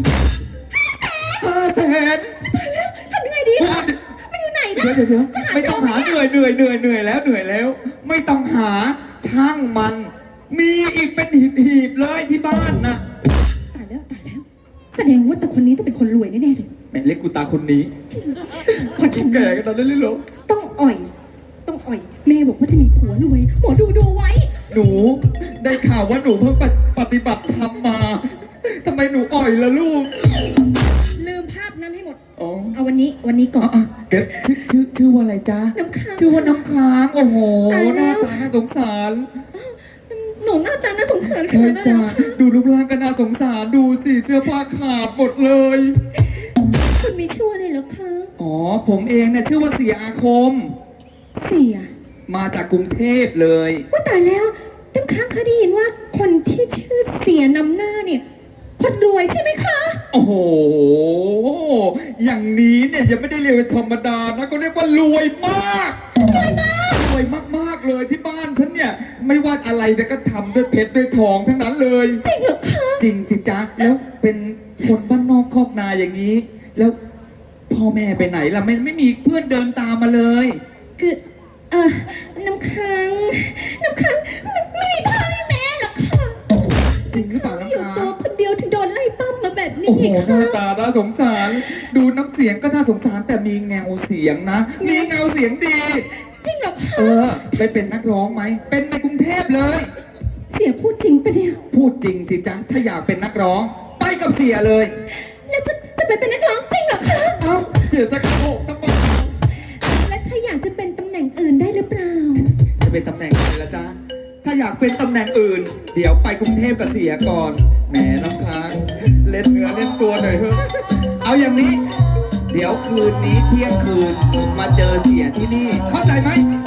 ยู่ไหนเดี๋ยวล่ะเดี๋ยวเดี๋ยวจะหาไม่ต้องหาเจเหนื่อยเหนื่อยเหนื่อยเหนื่อยแล้วเหนื่อยแล้ว ไม่ต้องหาช่างมัน มีอีกเป็นหีบหีบๆเลยที่บ้านนะตายแล้วตายแล้ว แสดงว่าแต่คนนี้ต้องเป็นคนรวยแน่ๆเลยแม่เล็กกูตาคนนี้เพราะฉะแก่นั้นกันแล้วเลยเหรอต้องอ่อย ต้องอ่อย แม่บอกว่าจะมีผัวรวยหมอดูดูไว้ หนูได้ข่าวว่าหนูเพิ่งปฏิบัติธรรมมาทำไมหนูอ่อยล่ะลูก เอาวันนี้วันนี้ก่อนอะเดี๋ยวชื่อชื่อชื่อว่าอะไรจ๊ะน้ำค้างชื่อว่าน้ำค้างโอ้โหตายหแล้น้าวตาน่าสงสารหนูหน้าตาน่าสงสารขใช่นาดนั้นจ้ะเหรอคะดูรูปร่างก็น่าสงสารดูสิเสื้อผ้าขาดหมดเลย คุณมีชื่ออะไรเหรอคะอ๋อ ผมเองเนี่ยชื่อว่าเสียอาคม เสียมาจากกรุงเทพเลย ว่าตายแล้วน้ำค้างเคยได้ยินว่าคนที่ชื่อเสียนำหน้าเนี่ยคนรวยใช่ไหมคะ โอ้โห อย่างนี้เนี่ยยังไม่ได้เรียกว่าธรรมดานะก็เรียกว่ารวยมากรวยมากรวยมากๆเลยที่บ้านฉันเนี่ย ไม่ว่าอะไรแต่ก็ทำด้วยเพชรด้วยทองทั้งนั้นเลย จริงเหรอคะจริงสิจ๊ะแล้วเป็นคนบ้านนอกคอกนาอย่างนี้ แล้วพ่อแม่ไปไหนล่ะไม่ไม่มีเพื่อนเดินตามมาเลย คือเออน้ำค้างน้ำค้างไม่ไม่มีพ่อไม่แม่หรอกค่ะจริงหรือเปล่าอยู่น้ำตัค้าวคนเดียวถึงโดนไล่ปั้มมาแบบนี้โอ้โหหค่ะน้าตาน่าสงสาร ดูน้ำเสียงก็น่าสงสารแต่มีเงาเสียงนะ มีเงาเสียงดี จริงเหรอคะเออ ไปเป็นนักร้องไหม เป็นในกรุงเทพเลย เสียพูดจริงปะเนี่ย พูดจริงสิจ๊ะ ถ้าอยากเป็นนักร้อง ไปกับเสียเลย แล้วจะจะไปเป็นนักร้องจริงเหรอคะเอ้าเสียจะโกหกทำไมและถ้าอยากจะเป็นตำแหน่งอื่นได้หรือเปล่า จะเป็นตำแหน่งอะไรละจ๊ะ ถ้าอยากเป็นตำแหน่งอื่น เดี๋ยวไปกรุงเทพกับเสียก่อน แหมน้ำค้าง เล่นเนื้อเล่นตัวหน่อยเถอะ เอาอย่างนี้ เดี๋ยวคืนนี้เที่ยงคืนมาเจอเสียที่นี่ เข้าใจไหม